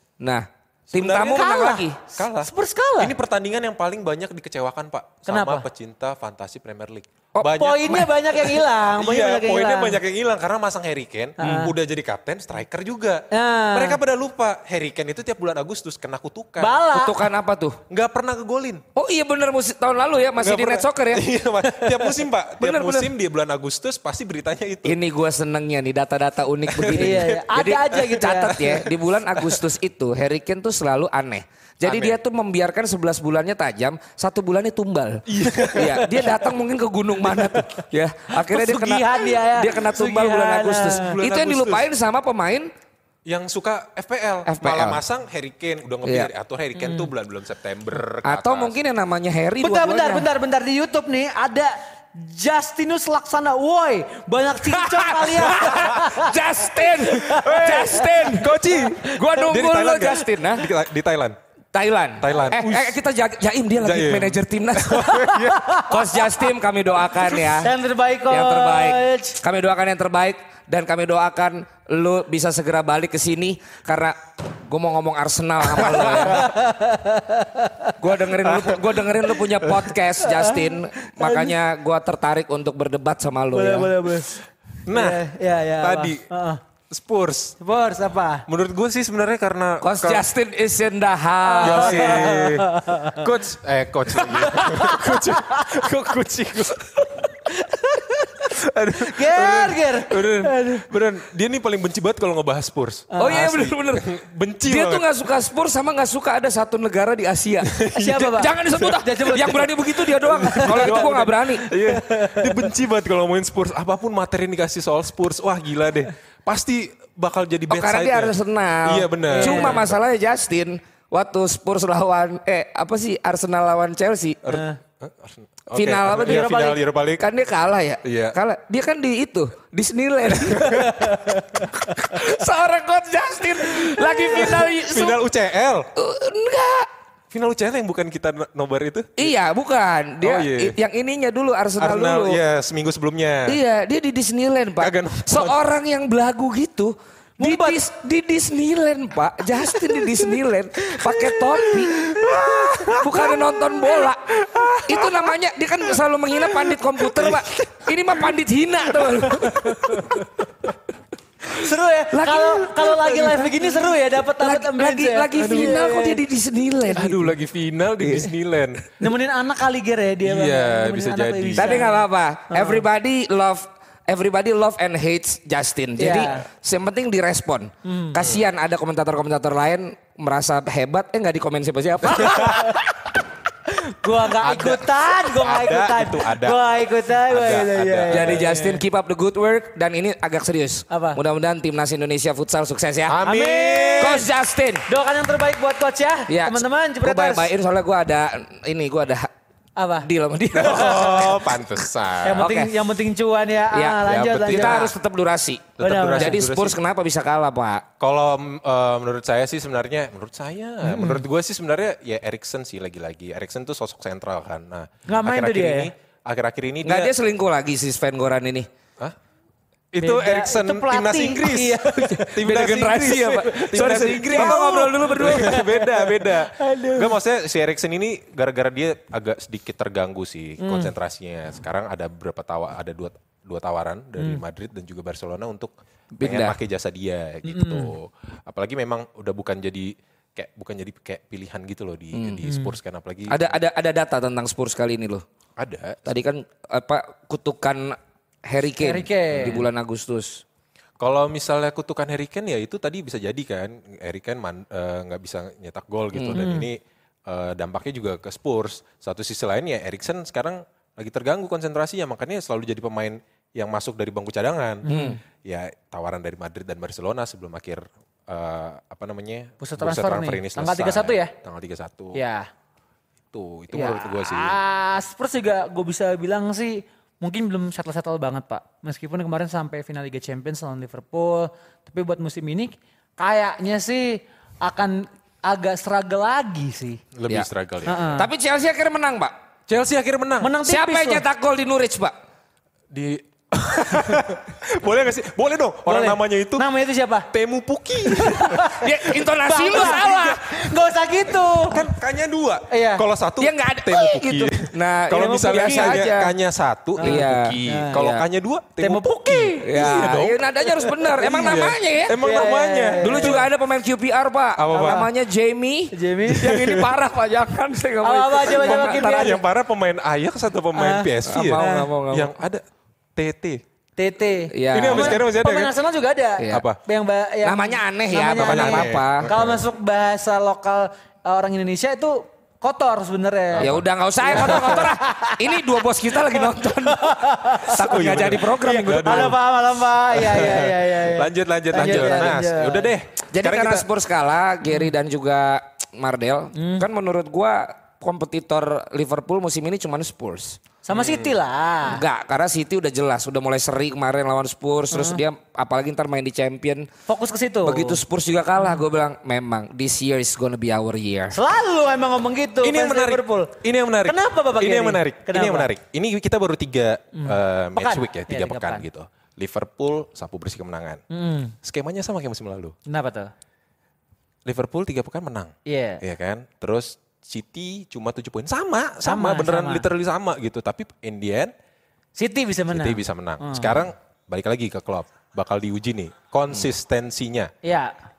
Nah, tim Sebenarnya tamu menang kalah. lagi. Kalah. Spurs kalah? Ini pertandingan yang paling banyak dikecewakan Pak. Kenapa? Sama pecinta fantasi Premier League. Oh, Poinnya banyak yang hilang. Poinnya iya, banyak yang poinnya hilang. banyak yang hilang karena masang Harry Kane Ah. udah jadi kapten striker juga. Ah. Mereka pada lupa Harry Kane itu tiap bulan Agustus kena kutukan. Bala. Kutukan apa tuh? nggak pernah kegolin. Oh iya bener musim tahun lalu ya masih Nggak di pernah. net soccer ya. Iya, Pak. tiap musim Pak, tiap Bener, bener. musim di bulan Agustus pasti beritanya itu. Ini gua senengnya nih data-data unik begini. Iya, iya. Ada Jadi, aja gitu ya. Catat ya, di bulan Agustus itu Harry Kane tuh selalu aneh. Jadi Aneh. dia tuh membiarkan 11 bulannya tajam, satu bulannya tumbal. Iya, dia datang mungkin ke gunung mana tuh. Ya, akhirnya dia kena Pesugihan dia ya. dia kena tumbal bulan Pesugihan. eh. Agustus. Bulan itu yang Agustus. dilupain sama pemain Yang suka FPL, FPL. malah masang Harry Kane udah ngebiar Iya. atur Harry Kane tuh bulan-bulan September ke atau atas. mungkin yang namanya Harry Bentar, bentar, dua-duanya. bentar, bentar di YouTube nih ada Justinus Laksana. Woi, banyak cincong kalian. Justin, Justin, Koci, gua Dia nunggu di lo Thailand kan? nggak? Justin, nah. Di, di Thailand. Thailand. Thailand. Eh, eh, kita ja- jaim dia lagi Jaim. manajer timnas. Iya. Coach Justin kami doakan ya. Yang terbaik, Yang terbaik. Coach. Kami doakan yang terbaik dan kami doakan lu bisa segera balik ke sini karena gue mau ngomong Arsenal sama lu. ya. Gue dengerin lu, gue dengerin lu punya podcast Justin, makanya gue tertarik untuk berdebat sama lu boleh, ya. boleh, boleh. Nah, ya, ya, tadi apa? Heeh. Spurs. Spurs apa? Menurut gue sih sebenarnya karena Coach kalau- Justin is in the house. Yosi. Coach, eh coach lagi. coach, kok kucing gua. Aduh, Ger, ger. beneran, beneran. Dia nih paling benci banget kalau ngebahas Spurs. Oh iya Asli. bener-bener. Benci Dia tuh banget. gak suka Spurs sama gak suka ada satu negara di Asia. Iya. Siapa, Pak? Jangan disebut ah. Jangan disebut. Yang berani begitu dia doang. Kalau itu gue gak berani. Iya, dia benci banget kalau ngomongin Spurs. Apapun materi yang dikasih soal Spurs, wah gila deh. Pasti bakal jadi Oh bad karena dia side-nya. Arsenal. Iya benar. Cuma masalahnya Justin waktu Spurs lawan eh apa sih Arsenal lawan Chelsea Hah? Eh, Arsenal. Oke, final apa Arsenal. Iya, tuh? final Europa League. Kan dia kalah ya. Iya. Kalah. Dia kan di itu Disneyland. Seorang coach Justin lagi final. Final UCL. Uh, enggak. Final UCL yang bukan kita no- nobar itu? Iya, bukan. Dia Oh, iya. i- yang ininya dulu Arsenal, Arsenal dulu. ya seminggu sebelumnya. Iya, dia di Disneyland, Pak. Kagak nonton. Seorang yang belagu gitu. Di, Mumpet. Dis- di Disneyland, Pak. Justin di Disneyland pakai topi. Bukan nonton bola. Itu namanya dia kan selalu menghina pandit komputer, Pak. Ini mah pandit hina, teman. Seru ya. Lagi- Kalau kalau lagi live begini seru ya dapat dapat Lagi lagi, ya. lagi final kok dia di Disneyland. Aduh lagi final di Disneyland. Nemenin anak kali ger ya dia. Bang. Iya, Nemenin bisa anak jadi. Tapi nggak apa-apa. Everybody love Everybody love and hates Justin. Jadi Yeah. yang penting direspon. Kasihan ada komentator-komentator lain merasa hebat eh nggak dikomen siapa-siapa. Gua nggak ikutan, gua nggak Ada, ikutan. itu ada. Gua nggak ikutan, gua Ada, nggak ikutan. ada. Iya, iya. Jadi Justin keep up the good work dan ini agak serius. Apa? Mudah-mudahan timnas Indonesia futsal sukses ya. Amin. Amin. Coach Justin. Doakan yang terbaik buat coach ya. Iya. Teman-teman, gue jepret baik-baikin soalnya gue ada ini gue ada Apa? deal sama dia. iya. Oh Yang pantesan. penting Oke. yang penting cuan ya. Iya, ah, yang lanjut, penting. lanjut. Kita harus tetap durasi. Tetap Benar, durasi, Jadi durasi. Spurs kenapa bisa kalah Pak? Kalau eh, menurut saya sih sebenarnya, menurut saya, Hmm. menurut gue sih sebenarnya ya Erikson sih lagi-lagi. Erikson tuh sosok sentral kan. Nah, Nggak main tuh akhir-akhir dia ya? ini, akhir-akhir ini Nggak Iya. dia, dia selingkuh lagi si Sven Goran ini. Hah? Itu Beda, Erikson itu pelatih. timnas Inggris. Iya. Beda generasi ya, Pak? Sorry, sorry. Kita ngobrol dulu berdua. beda, beda. Enggak maksudnya si Erikson ini gara-gara dia agak sedikit terganggu sih Hmm. konsentrasinya. Sekarang ada berapa tawa ada dua dua tawaran dari Hmm. Madrid dan juga Barcelona untuk pengen Pindah. pakai jasa dia gitu. Hmm. Apalagi memang udah bukan jadi kayak bukan jadi kayak pilihan gitu loh di di Hmm. Spurs kan apalagi Ada ada ada data tentang Spurs kali ini loh. ada Tadi kan apa kutukan Harry Kane, Harry Kane. di bulan Agustus. Kalau misalnya kutukan Harry Kane ya itu tadi bisa jadi kan Harry Kane man- eh, nggak bisa nyetak gol gitu dan Mm-hmm. ini eh, dampaknya juga ke Spurs. Satu sisi lain ya Erikson sekarang lagi terganggu konsentrasinya makanya selalu jadi pemain yang masuk dari bangku cadangan. Mm. Ya tawaran dari Madrid dan Barcelona sebelum akhir eh, apa namanya? Bursa bursa transfer nih, tanggal 31 ya? Tanggal 31. Iya. Ya. Tuh, itu Ya, menurut gue sih. ah, Spurs juga gue bisa bilang sih mungkin belum settle-settle banget pak. Meskipun kemarin sampai final Liga Champions lawan Liverpool. Tapi buat musim ini kayaknya sih akan agak struggle lagi sih. Lebih Ya. struggle ya. Tapi Chelsea akhirnya menang, Pak. Chelsea akhirnya menang. Menang Ah. Kan tipis Siapa yang loh. cetak gol di Norwich, Pak? di Boleh gak sih? Boleh dong. Boleh. Orang Nah, namanya itu Namanya itu siapa? Temu Puki. Dia intonasi lu salah. Gak usah gitu. kan kanya dua. Iya. Kalau satu Dia nggak ada, Temu "Oi!" Puki. gitu. Nah, kalau Temu misalnya Puki kanya, aja. kanya satu Temu Iya. Puki. Nah, kalau iya. kanya dua Temu, Temu Puki. Iya Ya, dong. ya nadanya harus benar. Emang Iya. namanya ya. Emang Iya, namanya. iya, iya. Dulu juga ada pemain QPR, Pak. Apa, Pak? Namanya Jamie. Jamie. yang ini parah, Pak. Jangan saya nggak mau. Apa, apa, coba, coba, Ntar QPR. aja. yang parah pemain Ajax atau pemain nggak PSV ya. mau, nggak mau, nggak mau. Yang ada TT. TT. Iya. Ini sampai sekarang masih ada Pemain kan? Arsenal juga ada. Iya. Apa? Yang ba- yang- Namanya aneh ya, namanya namanya aneh. apa-apa. Kalau masuk bahasa lokal uh, orang Indonesia itu kotor sebenarnya. Ya udah nggak usah ya kotor-kotor ah. Ini dua bos kita lagi nonton. Takut Oh, iya nggak jadi bener. program minggu depan. Halo Pak, malam Pak. Iya, iya, iya, iya. iya. Lanjut, lanjut, Lanjut, lanjut. ya, Nah, lanjut. udah deh. Jadi Sekarang karena kita- Hmm. Spurs kalah, Gary dan juga Mardel, kan menurut gua kompetitor Liverpool musim ini cuma Spurs. Sama Siti lah. Enggak, karena City udah jelas, udah mulai seri kemarin lawan Spurs, terus Hmm. dia apalagi ntar main di Champion. Fokus ke situ. Begitu Spurs juga kalah, gue bilang memang this year is gonna be our year. Selalu emang ngomong gitu. Ini yang fans menarik. Liverpool. Ini yang menarik. Kenapa Bapak Ini yang Gary? menarik. Ini yang Kenapa? Hmm. menarik. Ini kita baru tiga eh, match Pekan. week ya, tiga Iya, tiga pekan pekan. Hmm. gitu. Liverpool sapu bersih kemenangan. Skemanya sama kayak musim lalu. Kenapa tuh? Liverpool tiga pekan menang. Iya. Iya kan? Terus City cuma 7 poin. Sama, sama, Sama, beneran sama. literally sama gitu. Tapi in the end City bisa menang. Hmm. City bisa menang. Sekarang balik lagi ke Klopp. Bakal diuji nih konsistensinya. Iya.